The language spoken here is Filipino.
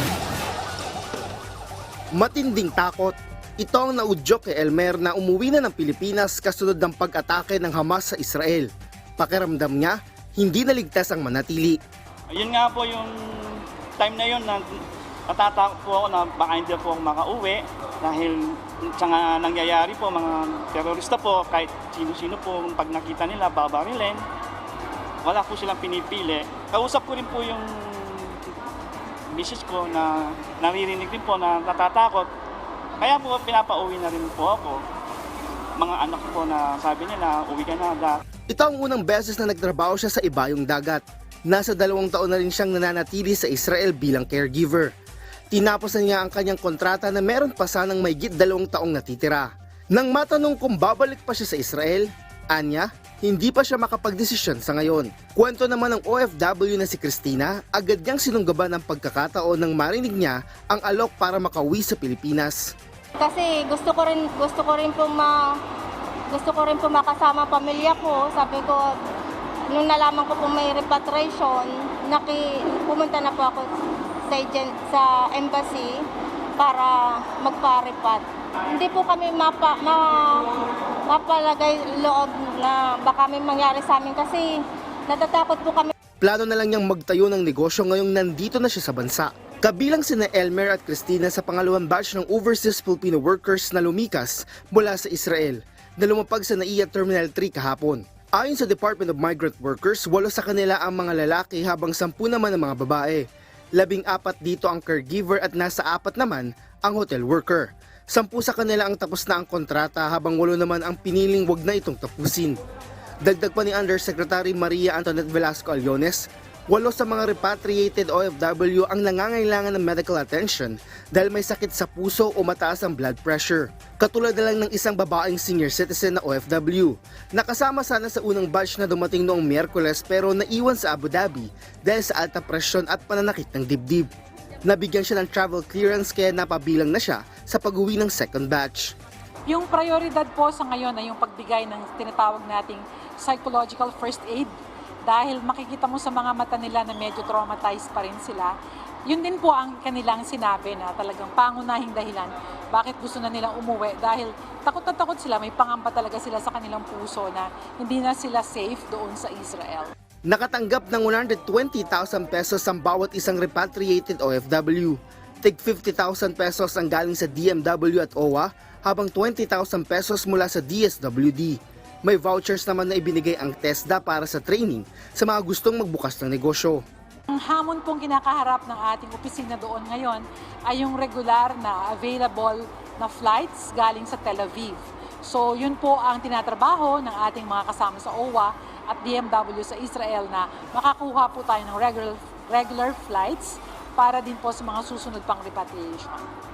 Matinding takot. Ito ang naudyok kay Elmer na umuwi na ng Pilipinas kasunod ng pag-atake ng Hamas sa Israel. Pakiramdam niya, hindi naligtas ang manatili. Yun nga po yung time na yun na natatakot po ako na baka hindi po ako makauwi dahil sa nga nangyayari po mga terorista po kahit sino-sino po pag nakita nila babarilin wala po silang pinipili. Kausap ko rin po yung misis ko na naririnig din po na natatakot. Kaya po pinapauwi na rin po ako. Mga anak ko po na sabi nila, uwi ka na, dad. Ito ang unang beses na nagtrabaho siya sa ibayong dagat. Nasa dalawang taon na rin siyang nananatili sa Israel bilang caregiver. Tinapos na niya ang kanyang kontrata na meron pa sanang may dalawang taong natitira. Nang matanong kung babalik pa siya sa Israel, anya, hindi pa siya makapagdesisyon sa ngayon. Kwento naman ng OFW na si Christina, agad niyang sinunggaban ng pagkakataon nang marinig niya ang alok para makauwi sa Pilipinas. Kasi gusto ko rin gusto ko rin po ma gusto ko rin po makasama pamilya ko. Sabi ko nung nalaman ko po may repatriation, naki pumunta na po ako sa agent sa embassy para magpa-repat. Hindi po kami mapa, ma, mapalagay loob na baka may mangyari sa amin kasi natatakot po kami Plano na lang niyang magtayo ng negosyo ngayong nandito na siya sa bansa. Kabilang sina Elmer at Christina sa pangalawang batch ng overseas Filipino workers na lumikas mula sa Israel na lumapag sa NAIA Terminal 3 kahapon. Ayon sa Department of Migrant Workers, walo sa kanila ang mga lalaki habang sampu naman ang mga babae. Labing apat dito ang caregiver at nasa apat naman ang hotel worker. Sampu sa kanila ang tapos na ang kontrata habang walo naman ang piniling wag na itong tapusin. Dagdag pa ni Undersecretary Maria Antoinette Velasco Aliones, walo sa mga repatriated OFW ang nangangailangan ng medical attention dahil may sakit sa puso o mataas ang blood pressure. Katulad na lang ng isang babaeng senior citizen na OFW. Nakasama sana sa unang batch na dumating noong Miyerkules pero naiwan sa Abu Dhabi dahil sa alta presyon at pananakit ng dibdib. Nabigyan siya ng travel clearance kaya napabilang na siya sa pag-uwi ng second batch. Yung prioridad po sa ngayon ay yung pagbigay ng tinatawag nating psychological first aid dahil makikita mo sa mga mata nila na medyo traumatized pa rin sila. Yun din po ang kanilang sinabi na talagang pangunahing dahilan bakit gusto na nilang umuwi dahil takot na takot sila, may pangamba talaga sila sa kanilang puso na hindi na sila safe doon sa Israel. Nakatanggap ng 120,000 pesos ang bawat isang repatriated OFW. Tig 50,000 pesos ang galing sa DMW at OWA, habang 20,000 pesos mula sa DSWD. May vouchers naman na ibinigay ang TESDA para sa training sa mga gustong magbukas ng negosyo. Ang hamon pong kinakaharap ng ating opisina doon ngayon ay yung regular na available na flights galing sa Tel Aviv. So yun po ang tinatrabaho ng ating mga kasama sa OWA at DMW sa Israel na makakuha po tayo ng regular, regular flights para din po sa mga susunod pang repatriation.